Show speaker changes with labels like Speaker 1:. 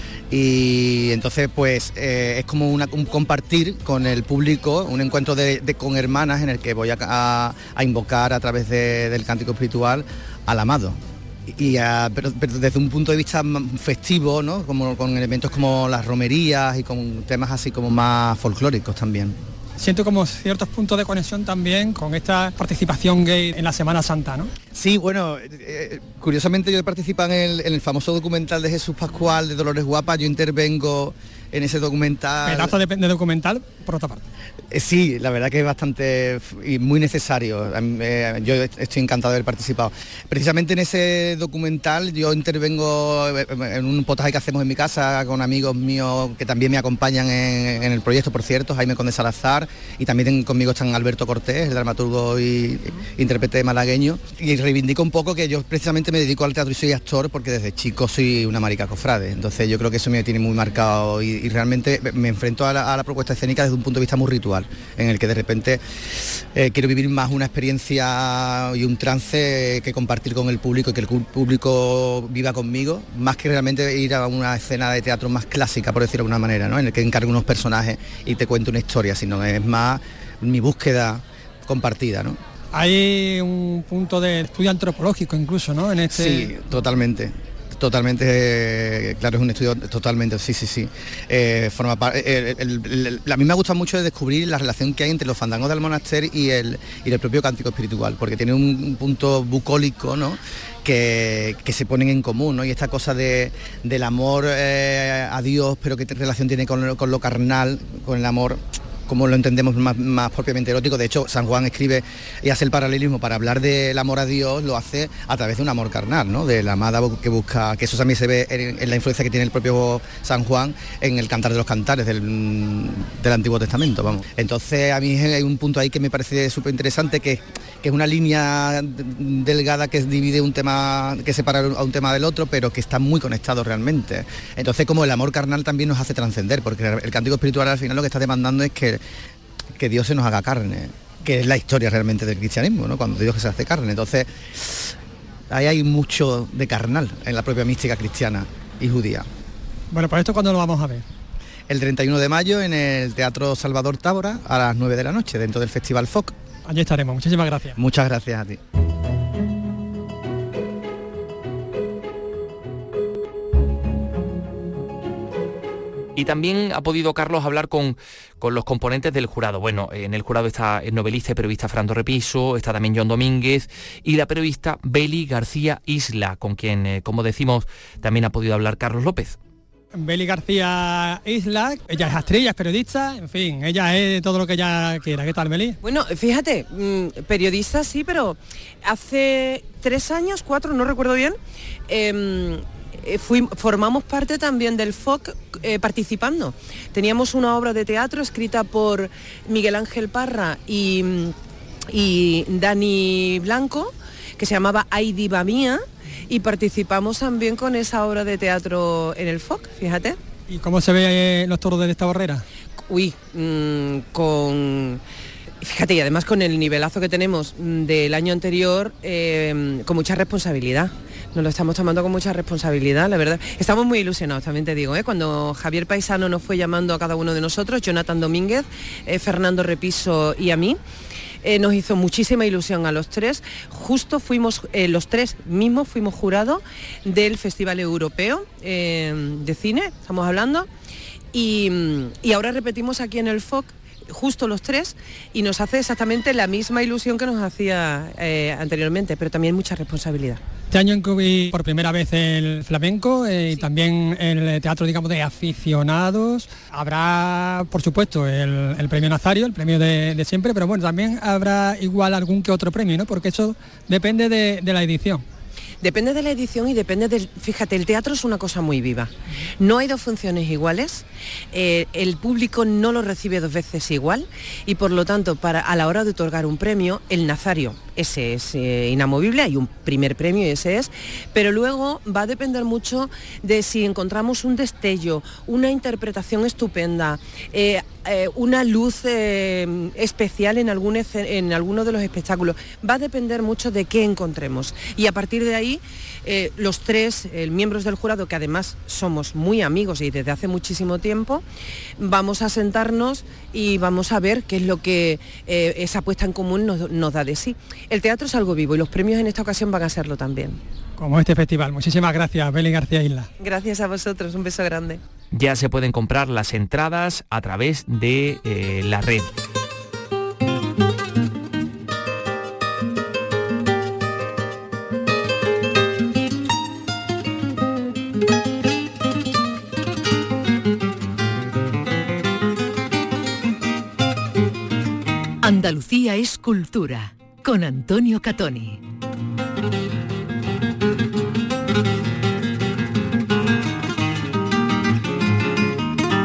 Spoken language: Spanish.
Speaker 1: y entonces pues eh, es como un compartir con el público, un encuentro de, con hermanas en el que voy a, invocar a través de- del cántico espiritual al amado. Y pero, desde un punto de vista festivo, ¿no? Como, con elementos como las romerías y con temas así como más folclóricos también.
Speaker 2: Siento como ciertos puntos de conexión también con esta participación gay en la Semana Santa, ¿no?
Speaker 1: Sí, bueno, eh, eh, curiosamente yo he participado en el, en el famoso documental de Jesús Pascual de Dolores Guapa, yo intervengo en ese documental.
Speaker 2: Pedazo de, de documental, por otra parte.
Speaker 1: Eh, Sí, la verdad que es bastante y muy necesario. Eh, Yo estoy encantado de haber participado. Precisamente en ese documental yo intervengo eh, en un potaje que hacemos en mi casa con amigos míos que también me acompañan en, en el proyecto, por cierto, Jaime Conde Salazar, y también conmigo están Alberto Cortés, el dramaturgo y intérprete malagueño. Y reivindico un poco que yo precisamente me dedico al teatro y soy actor porque desde chico soy una marica cofrade. Entonces yo creo que eso me tiene muy marcado y, y realmente me enfrento a la, a la propuesta escénica desde un punto de vista muy ritual, en el que de repente eh, quiero vivir más una experiencia y un trance que compartir con el público y que el público viva conmigo, más que realmente ir a una escena de teatro más clásica, por decirlo de alguna manera, ¿no? en el que encargo unos personajes y te cuento una historia, sino es más mi búsqueda compartida. ¿no?
Speaker 2: Hay un punto de estudio antropológico incluso, ¿no? En este
Speaker 1: Sí, totalmente. Totalmente, claro, es un estudio totalmente, sí, sí, sí. Eh, eh, a mí me gusta mucho descubrir la relación que hay entre los fandangos del monasterio y el, y el propio cántico espiritual, porque tiene un punto bucólico, ¿no? Que, se ponen en común, ¿no? Y esta cosa de, del amor eh, a Dios, pero qué relación tiene con, con, lo carnal, con el amor como lo entendemos más, propiamente erótico. De hecho, San Juan escribe y hace el paralelismo para hablar del amor a Dios, lo hace a través de un amor carnal, ¿no? De la amada que busca, que eso también se ve en, la influencia que tiene el propio San Juan en el cantar de los cantares del, Antiguo Testamento, vamos. Entonces a mí hay un punto ahí que me parece súper interesante, que, que, es una línea delgada que divide un tema, que separa a un tema del otro, pero que está muy conectado realmente. Entonces como el amor carnal también nos hace trascender, porque el cántico espiritual al final lo que está demandando es que que Dios se nos haga carne, que es la historia realmente del cristianismo, ¿no? cuando Dios se hace carne. Entonces, ahí hay mucho de carnal en la propia mística cristiana y judía.
Speaker 2: Bueno, pues esto cuándo lo vamos a ver.
Speaker 1: El 31 de mayo en el Teatro Salvador Tábora a las 9 de la noche, dentro del Festival FOC.
Speaker 2: Allí estaremos, muchísimas gracias.
Speaker 1: Muchas gracias a ti.
Speaker 3: Y también ha podido Carlos hablar con, con, los componentes del jurado. Bueno, en el jurado está el novelista y periodista Fernando Repiso, está también John Domínguez y la periodista Beli García Isla, con quien, eh, como decimos, también ha podido hablar Carlos López.
Speaker 2: Beli García Isla, ella es actriz, es periodista, en fin, ella es todo lo que ella quiera. ¿Qué tal, Beli?
Speaker 4: Bueno, fíjate, mm, periodista sí, pero hace tres años, cuatro, no recuerdo bien, em, eh, formamos parte también del FOC eh, participando. Teníamos una obra de teatro escrita por Miguel Ángel Parra y, y Dani Blanco, que se llamaba Ay Diva Mía, y participamos también con esa obra de teatro en el FOC, fíjate.
Speaker 2: ¿Y cómo se ve eh, los toros de esta barrera?
Speaker 4: Uy, mm, con fíjate, y además con el nivelazo que tenemos mm, del año anterior, con mucha responsabilidad nos lo estamos tomando con mucha responsabilidad, la verdad. Estamos muy ilusionados, también te digo, ¿eh? cuando Javier Paisano nos fue llamando a cada uno de nosotros, Jonathan Domínguez, eh, Fernando Repiso y a mí, eh, nos hizo muchísima ilusión a los tres. Justo fuimos, los tres mismos fuimos jurados del Festival Europeo de Cine, estamos hablando, y ahora repetimos aquí en el FOC justo los tres y nos hace exactamente la misma ilusión que nos hacía eh, anteriormente, pero también mucha responsabilidad.
Speaker 2: Este año incluí por primera vez el flamenco eh, y también el teatro, digamos, de aficionados. Habrá, por supuesto, el, premio Nazario, el premio de, siempre, pero bueno, también habrá igual algún que otro premio, ¿no? Porque eso depende de la edición.
Speaker 4: Depende de la edición y depende del... Fíjate, el teatro es una cosa muy viva. No hay dos funciones iguales, eh, el público no lo recibe dos veces igual y por lo tanto para, a la hora de otorgar un premio, el Nazario, ese es eh, inamovible, hay un primer premio y ese es, pero luego va a depender mucho de si encontramos un destello, una interpretación estupenda, eh, una luz especial en, algún, en alguno de los espectáculos. Va a depender mucho de qué encontremos. Y a partir de ahí eh, los tres eh, miembros del jurado, que además somos muy amigos y desde hace muchísimo tiempo, vamos a sentarnos y vamos a ver qué es lo que eh, esa puesta en común nos, da de sí. El teatro es algo vivo y los premios en esta ocasión van a serlo también.
Speaker 2: Como este festival. Muchísimas gracias, Beli García Isla.
Speaker 4: Gracias a vosotros, un beso grande.
Speaker 3: Ya se pueden comprar las entradas a través de la red.
Speaker 5: Andalucía es cultura con Antonio Catoni.